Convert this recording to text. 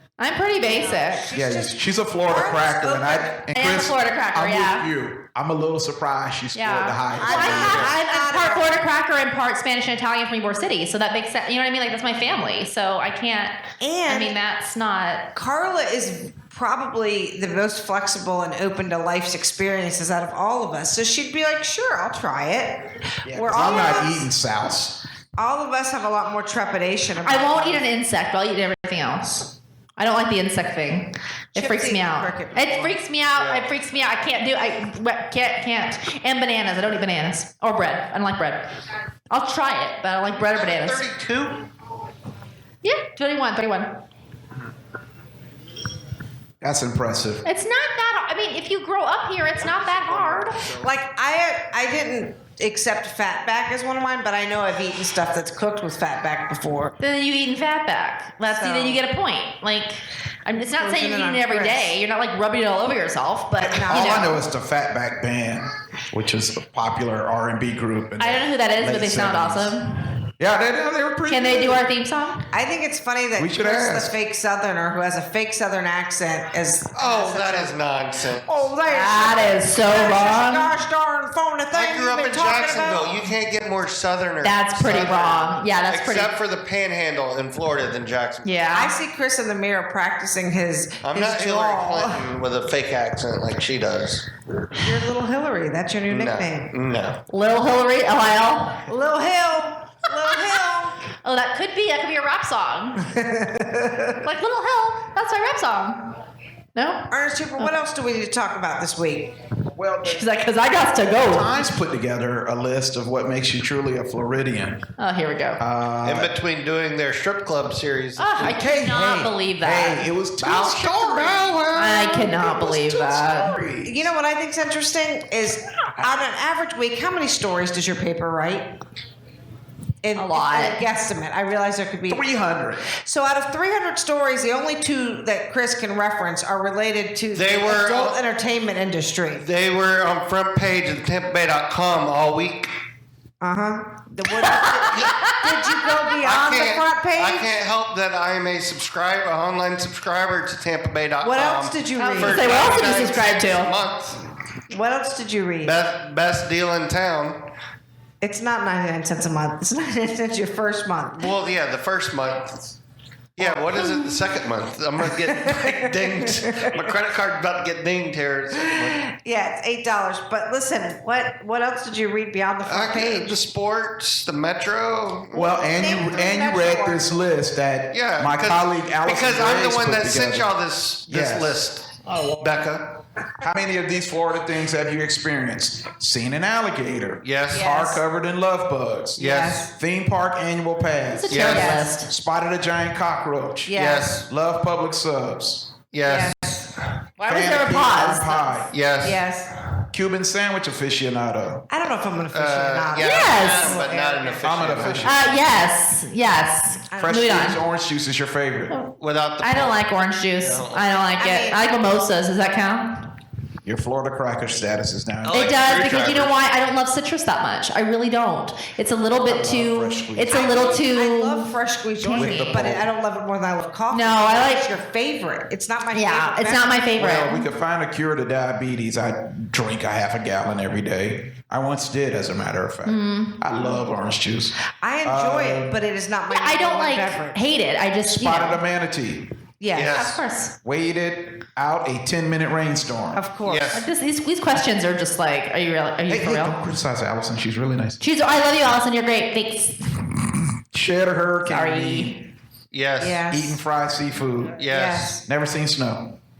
I'm pretty basic. Yeah, just- she's a Florida Florida's cracker, and I and I am a Chris, Florida cracker, I'm yeah. with you. I'm a little surprised she scored Yeah. the highest. I, rating. I, I'm part Florida cracker and part Spanish and Italian from Ybor City, so that makes sense. You know what I mean? Like that's my family, so I can't. I And- mean, that's not. Carla is probably the most flexible and open to life's experiences out of all of us. So she'd be like, "Sure, I'll try it." Yeah, Where 'cause I'm all not of us, eating souse. all of us have a lot more trepidation. About I won't eat an insect, but I'll eat everything else. I don't like the insect thing. It Chip's freaks me eaten out. cricket It before. freaks me out. Yeah. It freaks me out. I can't do. I can't. Can't. And bananas. I don't eat bananas or bread. I don't like bread. I'll try it, but I don't like bread or bananas. 32? Yeah, 21, 31. That's impressive. It's not that. I mean, if you grow up here, it's not that hard. Like I, I didn't accept fatback as one of mine, but I know I've eaten stuff that's cooked with fatback before. Then you eating fatback. That's So- then you get a point. Like, I'm, it's not Closing saying you're in eating on it every Chris. day. You're not like rubbing it all over yourself, but you All I know know. is the Fatback Band, which is a popular R&B group. in I don't know who that is, but late they sound 70s. awesome. Yeah, they, they were pretty. Can they do good. our theme song? I think it's funny that We should Chris, the ask. fake Southerner who has a fake Southern accent, is Oh, that is nonsense. oh, there's That is so there's this wrong. Gosh darn phony thing I grew you've up been in talking Jacksonville. About. You can't get more southerner. That's pretty Southerner. wrong. Yeah, that's pretty. Except for the panhandle in Florida than Jacksonville. I yeah. see Chris in the mirror practicing his. I'm his not drawl. Hillary Clinton with a fake accent like she does. You're Little Hillary. That's your new No. nickname. No. Little Hillary, LIL. Little Hill. Little Hill. Oh, that could be. That could be a rap song. like Little Hill. That's my rap song. No? Ernest Cooper, what else do we need to talk about this week? Well, She's like, because I got to go. Times put together a list of what makes you truly a Floridian. Uh, Oh, here we go. in between doing their strip club series. Ah, I cannot believe that. Hey, it was two Bow- story. I cannot believe that. You know what I think's interesting is on an average week, how many stories does your paper write? In, A lot. in a guesstimate. I realize there could be. Three hundred. So out of 300 stories, the only two that Chris can reference are related to They the were- adult entertainment industry. They were on front page of TampaBay.com all week. Uh Uh-huh. huh. The what, did you go I beyond the can't- front page? I can't help that I am a subscriber, an online subscriber to TampaBay.com. What else did you Um, read? Say, what else did you 99 subscribe to? Months. What else did you read? Best, best deal in town. It's not 99 cents a month. It's 99 cents your first month. Well, yeah, the first month. Yeah, what is it? The second month. I'm gonna get dinged. My credit card's about to get dinged here. Yeah, it's eight dollars. But listen, what what else did you read beyond the front Okay, page? the sports, the metro. Well, and Name you three and you best read this list that Yeah, my 'cause- colleague Allison Because I'm Grace the one put that sent together. y'all this this Yes. list, Oh, Becca. How many of these Florida things have you experienced? Seen an alligator? Yes. Car Yes. covered in love bugs. Yes. Theme park annual pass. It's a Yes. terrible Yes. list. Spotted a giant cockroach. Yes. Love public subs. Yes. Why was Fan there of a pecan pause? Pie. Yes. Yes. Cuban sandwich aficionado. I don't know if I'm an Uh, aficionado. yeah, Yes. I am, but not an official. I'm an official. Uh, yes, yes. Fresh Moving squeezed on. Oh. orange juice is your favorite. Without the I don't like orange juice. I don't like I it. mean- I like mimosas. Does that count? Your Florida cracker status is now. I like it does because screwdrivers. you know why? I don't love citrus that much. I really don't. It's a little bit too. fresh squeezed. It's a little I too. love fresh squeezed orange, With the but pulp. I don't love it more than I love coffee. No, I like- It's your favorite. It's not my yeah, favorite. it's not my favorite. Well, we could find a cure to diabetes. I drink a half a gallon every day. I once did, as a matter of fact. Mm-hmm. I love orange juice. I enjoy Uh, it, but it is not my. I don't number one like Beverage. hate it. I just you Spotted a know. manatee. Yeah, Yes. Of course, Waited out a 10 minute rainstorm. of course. Yes. This- these, these questions are just like, are you real? Are you Hey, for hey, real? don't criticize Allison. She's really nice. She's. I love you, Allison. You're great. Thanks. Shed a hurricane. Sorry. Yes. Yes. Eating fried seafood. Yes. Never seen snow.